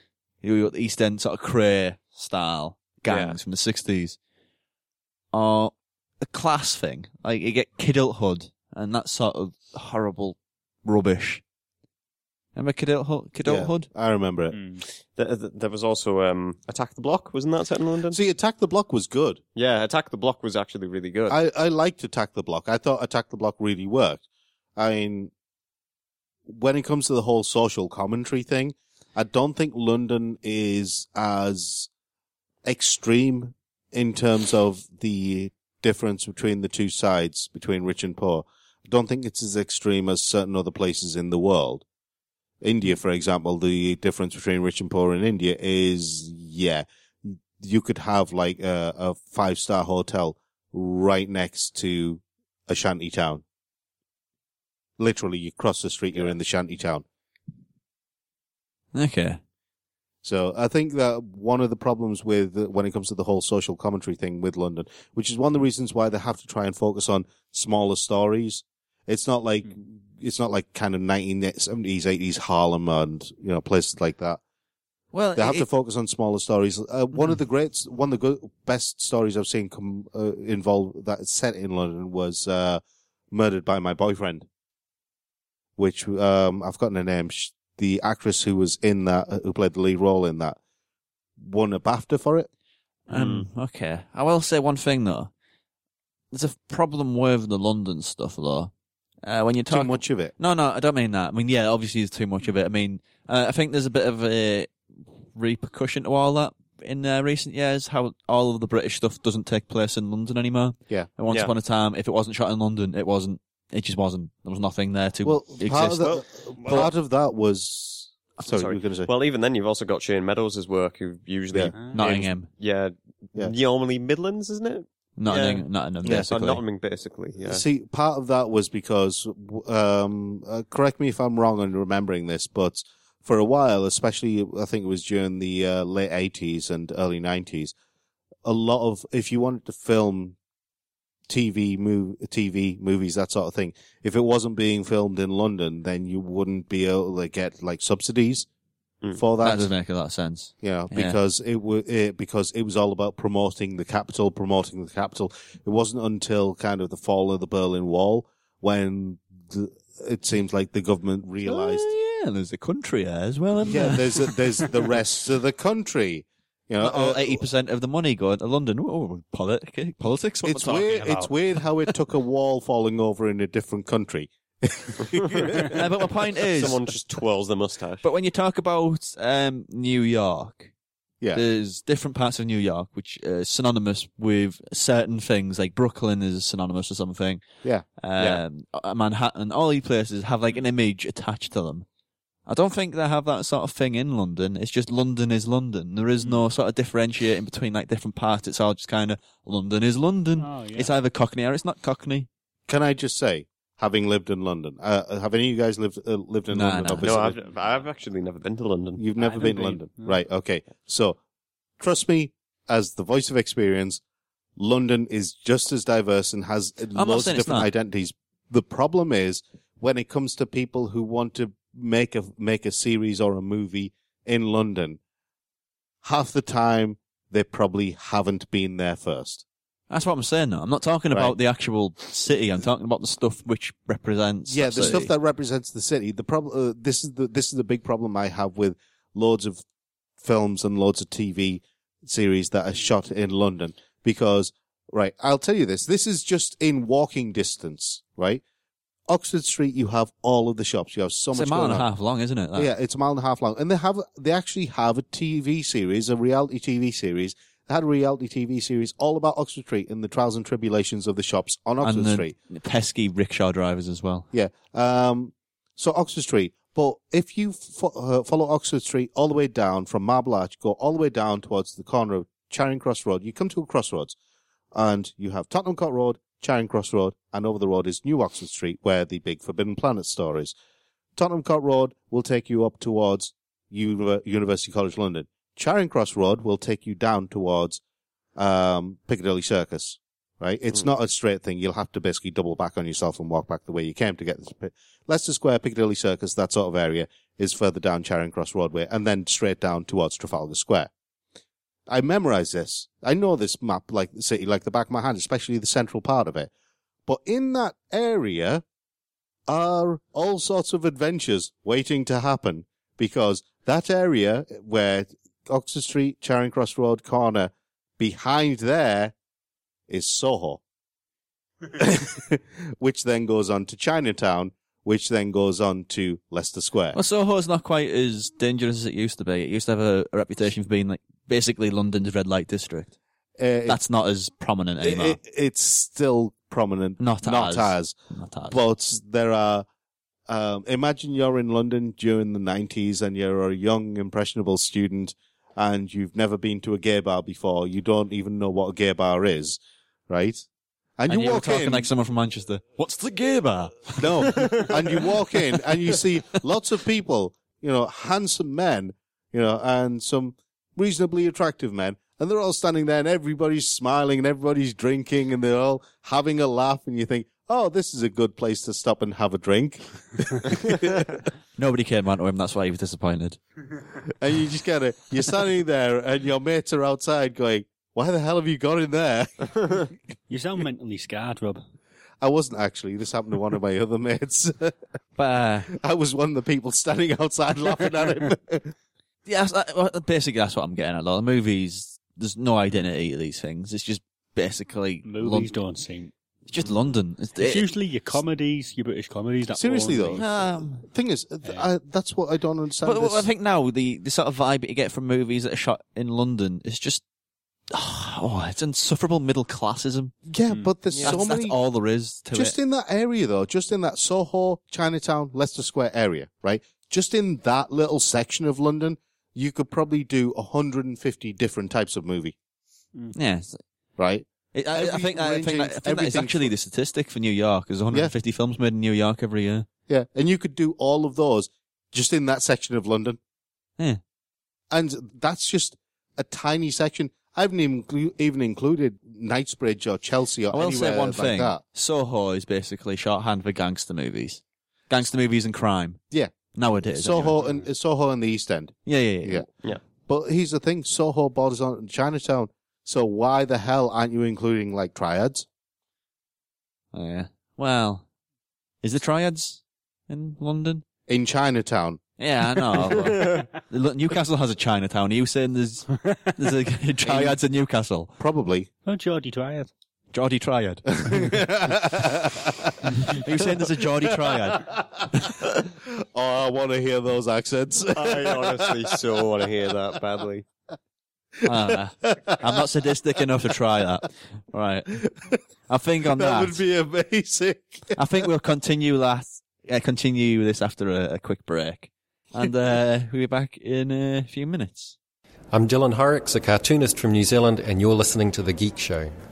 you got the East End sort of cray style gangs from the sixties, or the class thing. Like you get kidulthood and that sort of horrible rubbish. Remember kidulthood? Kidulthood? Yeah, I remember it. There, there was also um, Attack the Block, wasn't that set in London? See, Attack the Block was good. yeah, Attack the Block was actually really good. I, I liked Attack the Block. I thought Attack the Block really worked. I mean, when it comes to the whole social commentary thing, I don't think London is as extreme in terms of the difference between the two sides, between rich and poor. I don't think it's as extreme as certain other places in the world. India, for example, the difference between rich and poor in India is, yeah, you could have like a, a five star hotel right next to a shanty town. Literally, you cross the street, you're in the shanty town. Okay. So I think that one of the problems with when it comes to the whole social commentary thing with London, which is one of the reasons why they have to try and focus on smaller stories. It's not like it's not like kind of nineteen seventies, eighties Harlem and you know places like that. Well, They have it- to focus on smaller stories. Uh, one of the greats, one of the go- best stories I've seen come uh, involved that is set in London was uh, "Murdered by My Boyfriend," which um, I've gotten her name. Sh the actress who was in that, uh, who played the lead role in that, won a BAFTA for it. Um, Hmm. okay. I will say one thing though. There's a problem with the London stuff though. Uh, when you talk Too much of it. No, no, I don't mean that. I mean, yeah, obviously there's too much of it. I mean, uh, I think there's a bit of a repercussion to all that in uh, recent years. How all of the British stuff doesn't take place in London anymore. Yeah. And once Yeah. upon a time, if it wasn't shot in London, it wasn't. It just wasn't. There was nothing there to Well, exist. part of, that, part of that was. Sorry, you were going to say. Well, even then, you've also got Shane Meadows' work, who usually, Yeah. Nottingham, yeah, Yeah. normally Midlands, isn't it? Nottingham, Yeah. Nottingham. Yeah, So basically. Nottingham, basically. Yeah. See, part of that was because, um, uh, correct me if I'm wrong in remembering this, but for a while, especially I think it was during the uh, late 80s and early 90s, a lot of, if you wanted to film TV, mov- TV movies, that sort of thing, if it wasn't being filmed in London, then you wouldn't be able to get like subsidies Mm. for that that. doesn't make a lot of sense. you know, Yeah. because it was it, because it was all about promoting the capital, promoting the capital. It wasn't until kind of the fall of the Berlin Wall when the, it seems like the government realized, Oh, yeah, there's a country there as well, isn't yeah, there? there's there's the rest of the country. You know, uh, eighty percent of the money going to London. Oh, politics, politics. What it's weird. It's weird how it took a wall falling over in a different country. Uh, but my point is, Someone just twirls the mustache. but when you talk about um, New York, Yeah. there's different parts of New York which are synonymous with certain things. Like Brooklyn is synonymous with something. Yeah. Um, uh, Manhattan, all these places have like an image attached to them. I don't think they have that sort of thing in London. It's just London is London. There is Mm. no sort of differentiating between like different parts. It's all just kind of London is London. Oh, yeah. It's either Cockney or it's not Cockney. Can I just say, having lived in London, uh, have any of you guys lived uh, lived in No, London? no. or no, visited? I've, I've actually never been to London. You've never I've been to never been. London. No. Right, okay. So trust me, as the voice of experience, London is just as diverse and has not loads of saying it's different not. identities. The problem is when it comes to people who want to make a make a series or a movie in London, half the time they probably haven't been there first. That's what I'm saying. Though. I'm not talking Right. about the actual city. I'm talking about the stuff which represents. Yeah, the city. stuff that represents the city. The problem. Uh, this is the this is the big problem I have with loads of films and loads of TV series that are shot in London because right, I'll tell you this. This is just in walking distance, right? Oxford Street, you have all of the shops. You have so It's a much. mile going and a on. half long, isn't it? that? Yeah, it's a mile and a half long, and they have they actually have a TV series, a reality TV series. They had a reality TV series all about Oxford Street and the trials and tribulations of the shops on Oxford and the Street. pesky rickshaw drivers as well. Yeah. Um, so Oxford Street. But if you fo- uh, follow Oxford Street all the way down from Marble Arch, go all the way down towards the corner of Charing Cross Road, you come to a crossroads and you have Tottenham Court Road, Charing Cross Road, and over the road is New Oxford Street where the big Forbidden Planet store is. Tottenham Court Road will take you up towards Uni- University College London. Charing Cross Road will take you down towards um, Piccadilly Circus, right? It's not a straight thing. You'll have to basically double back on yourself and walk back the way you came to get to Pi- Leicester Square, Piccadilly Circus, that sort of area is further down Charing Cross Roadway and then straight down towards Trafalgar Square. I memorize this. I know this map like the city, like the back of my hand, especially the central part of it. But in that area are all sorts of adventures waiting to happen because that area where Oxford Street, Charing Cross Road corner, behind there is Soho, which then goes on to Chinatown, which then goes on to Leicester Square. Well, Soho's not quite as dangerous as it used to be. It used to have a, a reputation for being like basically London's red light district. Uh, it- That's not as prominent it- anymore. it- it's still prominent, Not not as. as, Not as. but there are. Um, imagine you're in London during the 90s and you're a young, impressionable student and you've never been to a gay bar before. You don't even know what a gay bar is, right? And, and you you were walk talking in like someone from Manchester. What's the gay bar? No. and you walk in and you see lots of people, you know, handsome men, you know, and some reasonably attractive men. And they're all standing there and everybody's smiling and everybody's drinking and they're all having a laugh. And you think, oh, this is a good place to stop and have a drink. Nobody came round to him. That's why he was disappointed. And you just kind of, you're standing there and your mates are outside going, why the hell have you got in there? You sound mentally scarred, Rob. I wasn't actually. This happened to one of my other mates. But uh, I was one of the people standing outside laughing at him. yeah, that's- uh, well, basically that's what I'm getting at. Lot the movies, there's no identity to these things. It's just basically Movies Lon- don't seem. it's just London. It's, It's it- usually your comedies, your British comedies. That Seriously, only- though. um, Thing is, th- I, that's what I don't understand. But this- I think now the, the sort of vibe you get from movies that are shot in London is just oh, it's insufferable middle classism. yeah, but there's Hmm. That's, so that's many. all there is to just it. in that area, though, just in that Soho, Chinatown, Leicester Square area, right? Just in that little section of London, you could probably do 150 different types of movie, yeah, it's- right? it- I, I Every think that, I think, ranging- that, I think that is everything actually from- the statistic for New York. There's 150 films made in New York every year. Yeah, and you could do all of those just in that section of London. Yeah. And that's just a tiny section. I haven't even, inclu- even included Knightsbridge or Chelsea or I will anywhere say one like thing: that. Soho is basically shorthand for gangster movies, gangster movies and crime Yeah. nowadays. Soho anyway. and Soho and the East End. yeah, yeah, yeah. Yeah. Yeah. But here's the thing: Soho borders on Chinatown. So why the hell aren't you including like triads? Oh, yeah. Well, is the triads in London? In Chinatown, Yeah, I know. but- Look, Newcastle has a Chinatown. Are you saying there's there's a triads in Newcastle? probably. Oh, Geordie Triad. Geordie Triad. Are you saying there's a Geordie Triad? Oh, I want to hear those accents. I honestly so want to hear that badly. Ah, I'm not sadistic enough to try that. Right. I think on that that. would be amazing. I think we'll continue that. Uh, continue this after a, a quick break, and uh, we'll be back in a few minutes. I'm Dylan Horrocks, a cartoonist from New Zealand, and you're listening to The Geek Show.